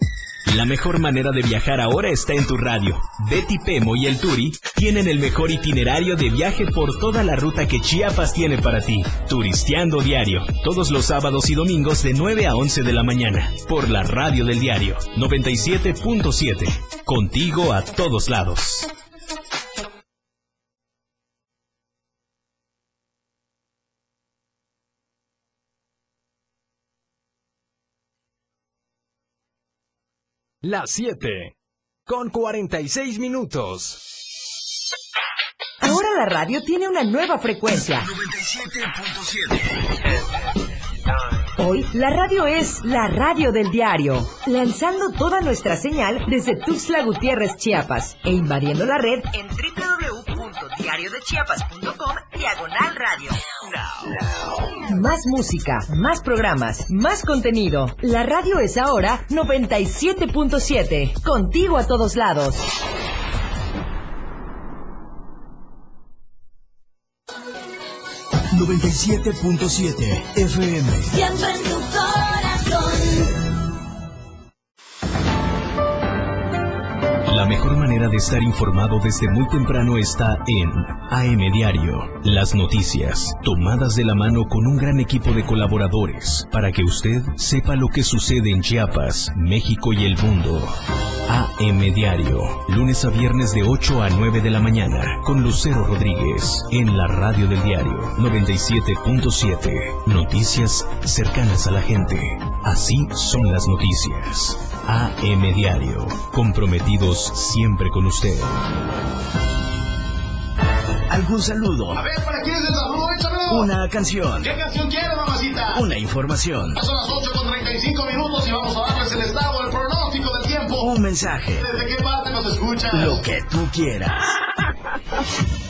La mejor manera de viajar ahora está en tu radio. Betty Pemo y el Turi tienen el mejor itinerario de viaje por toda la ruta que Chiapas tiene para ti. Turisteando diario, todos los sábados y domingos de 9 a 11 de la mañana, por la radio del diario 97.7. Contigo a todos lados. Las 7 con 46 minutos. Ahora la radio tiene una nueva frecuencia. 97.7. Hoy la radio es la radio del diario, lanzando toda nuestra señal desde Tuxtla Gutiérrez, Chiapas, e invadiendo la red en www.diariodechiapas.com diagonal radio. Más música, más programas, más contenido. La radio es ahora 97.7, contigo a todos lados. ...97.7 FM. Siempre en tu La mejor manera de estar informado desde muy temprano está en AM Diario. Las noticias, tomadas de la mano con un gran equipo de colaboradores, para que usted sepa lo que sucede en Chiapas, México y el mundo. AM Diario, lunes a viernes de 8 a 9 de la mañana, con Lucero Rodríguez, en la radio del diario 97.7. Noticias cercanas a la gente. Así son las noticias. AM Diario, comprometidos siempre con usted. ¿Algún saludo? A ver, ¿para quién es el saludo? Échamelo. Una canción. ¿Qué canción quiere, mamacita? Una información. Son las 8 con 35 minutos y vamos a darles el estado, el pronóstico del tiempo. Un mensaje. ¿Desde qué parte nos escuchas? Lo que tú quieras.